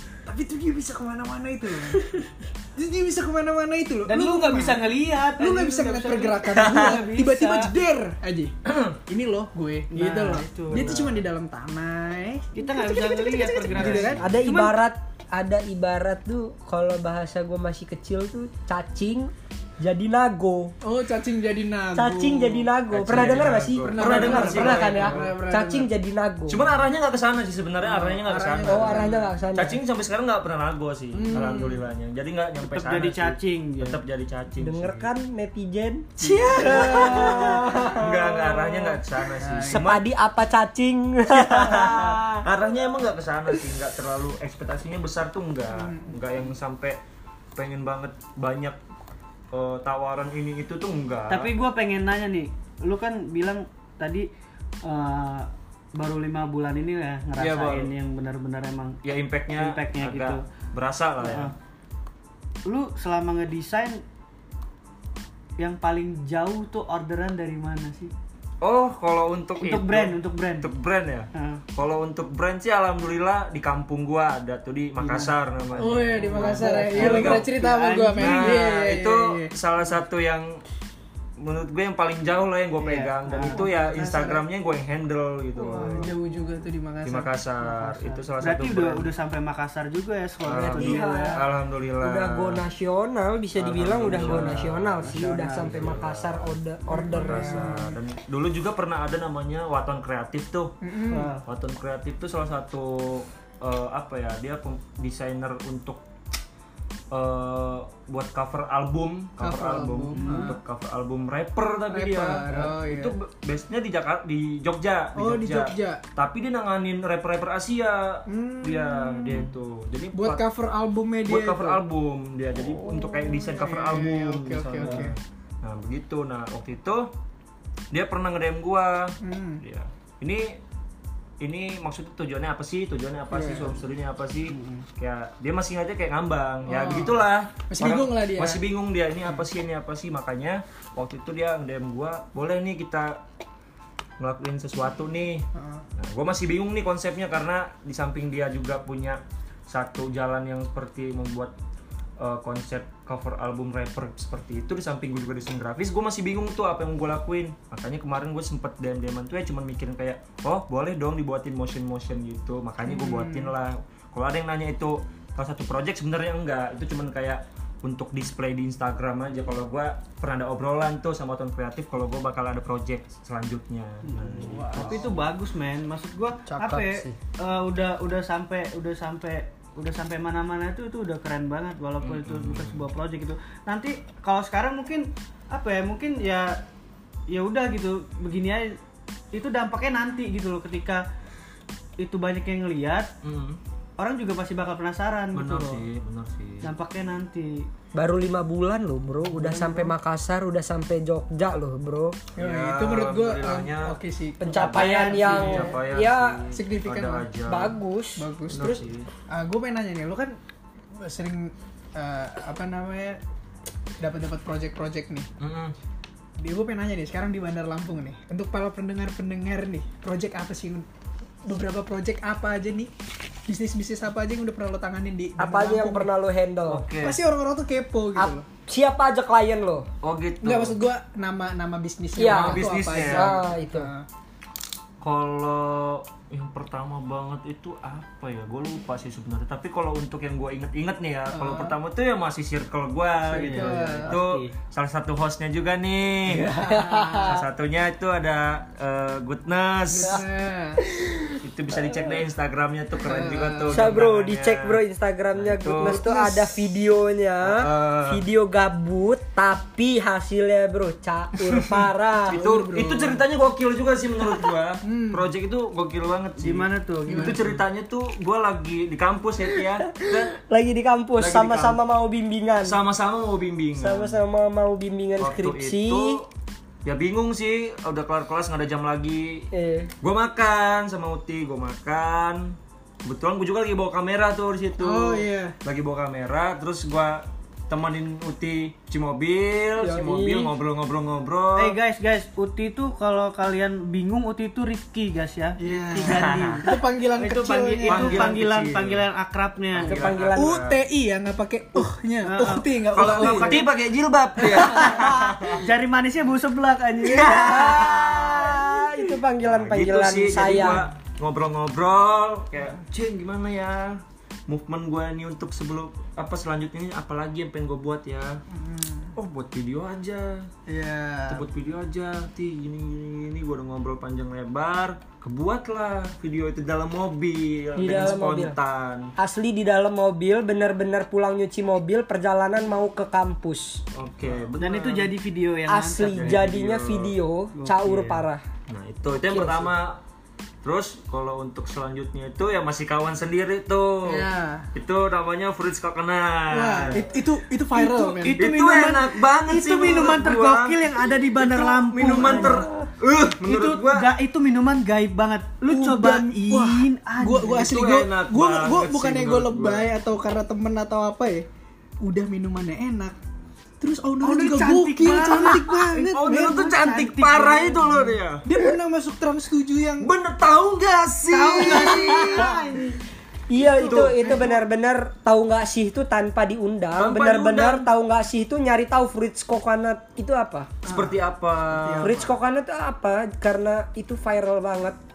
tapi tuh dia bisa kemana-mana itu loh Jadi dia bisa kemana-mana itu loh dan lu nggak bisa ngelihat lu nggak bisa ngeliat pergerakan gua Nggak bisa. tiba-tiba jeder aja ini loh gue Nah, gitu loh itu. dia tuh cuma di dalam tanah eh. kita nggak bisa ngelihat pergerakan Gitu kan? Ada ibarat ada ibarat tuh kalau bahasa gue masih kecil tuh cacing jadi nago. oh cacing jadi nago Cacing jadi nago. Cacing Pernah jadi dengar nggak nago. sih? Pernah dengar, dengar sih, pernah kan pernah, ya? pernah, pernah Cacing jadi nago. cuman arahnya nggak ke sana sih sebenarnya arahnya nggak ke sana arahnya oh arahnya nggak kesana. cacing sampai sekarang nggak pernah lagu sih alhamdulillahnya jadi nggak nyampe Tetap sana Hmm. jadi sih. cacing, ya. tetap jadi cacing sih. Denger kan netizen? Enggak, enggak arahnya enggak ke sana Nah, sih. Cuma Sepadi apa cacing? arahnya emang enggak ke sana sih, enggak terlalu ekspektasinya besar tuh enggak. Hmm. Enggak yang sampai pengen banget banyak eh, tawaran ini itu tuh enggak. tapi gua pengen nanya nih lu kan bilang tadi eh, baru lima bulan ini ya Iya, ngerasain baru. yang benar-benar emang gitu. ya impactnya Impact-nya agak gitu. berasa lah ya. Heeh. lu selama ngedesain yang paling jauh tuh orderan dari mana sih Oh, kalau untuk untuk itu- brand untuk brand Eh, untuk brand ya. Heeh. Kalau untuk brand sih alhamdulillah di kampung gua ada tuh di Makassar namanya. Oh iya di Makassar ya. Iya Iya, lu enggak. pernah cerita sama gua men. Nah, Iya, iya, itu iya, iya. salah satu yang menurut gue yang paling jauh lah yang gue pegang dan itu ya Instagramnya gue yang handle gitu Iya, loh. nah, Wah, jauh juga tuh di Makassar. di Makassar itu salah berarti satu udah brand. Ah. udah sampai Makassar juga ya sekolah alhamdulillah, alhamdulillah. udah go nasional bisa dibilang udah go Alhamdulillah. nasional sih udah sampai Makassar order order Nah, dan dulu juga pernah ada namanya Waton Kreatif tuh. Waton eh, Kreatif tuh salah satu eh, apa ya? Dia pem- desainer untuk eh, buat cover album, cover, Cover album, hmm, album, ah. untuk cover album rapper tapi Rapper, dia. oh iya. Itu be- base-nya di Jakarta di Jogja, Oh, di Jogja. Hmm. Tapi dia nanganin rapper-rapper Asia. Dia dia itu. Jadi buat pa- cover albumnya dia buat cover itu. Oh, album dia jadi untuk kayak desain cover iya, album iya, oke, oke, misalnya. oke. nah begitu nah waktu itu dia pernah ngedem gua Hmm. Iya. ini ini maksudnya tujuannya apa sih tujuannya apa Iya. sih suami istrinya apa sih kayak dia masih aja kayak ngambang ya Hmm. Oh. begitulah Masih bingung lah dia. Hmm. masih bingung dia ini apa sih ini apa sih makanya waktu itu dia ngedem gua boleh nih kita ngelakuin sesuatu nih Heeh. Nah, gue masih bingung nih konsepnya karena di samping dia juga punya satu jalan yang seperti membuat uh, konsep cover album rapper seperti itu di samping gue juga desain grafis gue masih bingung tuh apa yang gue lakuin makanya kemarin gue sempet dem deman tuh ya cuman mikirin kayak oh boleh dong dibuatin motion motion gitu makanya gue buatin lah kalau ada yang nanya itu salah satu project sebenarnya enggak itu cuman kayak untuk display di Instagram aja kalau gue pernah ada obrolan tuh sama Tuan Kreatif kalau gue bakal ada project selanjutnya Nah, Wah, tapi itu bagus men maksud gua apa ya, eh, udah udah sampai udah sampai udah sampai mana-mana itu itu udah keren banget walaupun itu bukan sebuah project gitu nanti kalau sekarang mungkin apa ya mungkin ya ya udah gitu begini aja itu dampaknya nanti gitu loh ketika itu banyak yang ngelihat Mm. orang juga pasti bakal penasaran gitu benar loh sih benar sih Iya, dampaknya nanti Baru lima bulan loh bro, udah sampai Makassar, udah sampai Jogja loh bro. Ya, Ya, itu menurut gua alhamdulillahnya. um, oke sih Pencapaian sih. yang Pencapaian ya sih. signifikan Iya, Ada lah. aja. bagus. bagus Benar terus sih. gue pengen nanya nih lu kan sering eh, apa namanya dapat dapat project-project nih Mm-mm. di gue pengen nanya nih sekarang di Bandar Lampung nih untuk para pendengar pendengar nih project apa sih beberapa project apa aja nih bisnis bisnis apa aja yang udah pernah lo tanganin di Bandar Apa aja yang Lampung? pernah lo handle? oke pasti orang-orang tuh kepo gitu Ap- loh siapa aja klien lo? oh gitu Enggak maksud gue nama nama bisnisnya Iya, orang tuh bisnisnya. apa aja. Ah, itu. Nah, kalau yang pertama banget itu apa ya gue lupa sih sebenarnya tapi kalau untuk yang gue inget-inget nih ya kalau pertama tuh ya masih circle gue gitu itu salah satu hostnya juga nih Iya. salah satunya itu ada eh, Iya. goodness nah, itu bisa dicek deh instagramnya tuh keren juga tuh Bisa bro, gambarannya. dicek bro Instagramnya Nah, itu. Goodness tuh ada videonya Heeh. Video gabut Tapi hasilnya bro Caur parah itu itu ceritanya gokil juga sih menurut gua project itu gokil banget sih gimana tuh itu ceritanya tuh gua lagi di kampus ya Tia. Dan Lagi di kampus Lagi di Sama-sama mau bimbingan sama-sama mau bimbingan Sama-sama mau bimbingan Waktu skripsi itu ya bingung sih udah kelar kelas nggak ada jam lagi eh, gua makan sama Uti gua makan kebetulan gua juga lagi bawa kamera tuh di situ Oh, iya. lagi bawa kamera terus gua temenin Uti cuci mobil cuci Yoi. mobil ngobrol-ngobrol-ngobrol Eh guys guys, Uti tuh kalau kalian bingung Uti itu Rifki guys ya. Iya. Rifki Gandhi. itu panggilan itu panggilan kecilnya itu Panggilan panggilan kecil. panggilan akrabnya. Itu panggilan UTI ya nggak pakai uh-nya UTI nggak Ah, kalau UTI. nggak pakai pakai jilbab ya Jari manisnya bau seblak anjing. Iya. Ah, Itu panggilan-panggilan gitu sih, jadi sayang gua ngobrol-ngobrol kayak cing gimana ya movement gue ini untuk sebelum apa selanjutnya ini apalagi yang pengen gue buat ya oh buat video aja Iya. Tuh, buat video aja ti gini gini gini gue udah ngobrol panjang lebar kebuatlah video itu dalam mobil Di dengan dalam mobil. spontan Asli di dalam mobil Bener-bener pulang nyuci mobil Perjalanan mau ke kampus oke benar Dan itu jadi video yang Asli jadinya video Caur parah nah itu itu yang pertama terus kalau untuk selanjutnya itu ya masih kawan sendiri tuh Iya. itu namanya fruits coconut Wah, it- itu itu viral men. itu enak banget itu sih minuman menurut gua. tergokil yang ada di Bandar Itu Lampung. minuman ter uh, itu menurut gua ga- itu minuman gaib banget. Lu cobain ah. anjing. Gua gua asli gua enak gua gua banget bukannya sih gua menurut lebay atau karena temen atau apa ya. Udah minumannya enak. Terus owner Owner juga cantik gokil, banget. cantik banget. oh dia men. tuh cantik parah itu loh dia Dia pernah masuk trans 7 yang bener tahu gak sih Iya itu itu benar-benar tahu nggak sih itu tanpa diundang, Tanpa benar-benar diundang. tahu nggak sih itu nyari tahu fruits coconut itu apa? seperti Ah. apa Fruits coconut itu apa? Karena itu viral banget.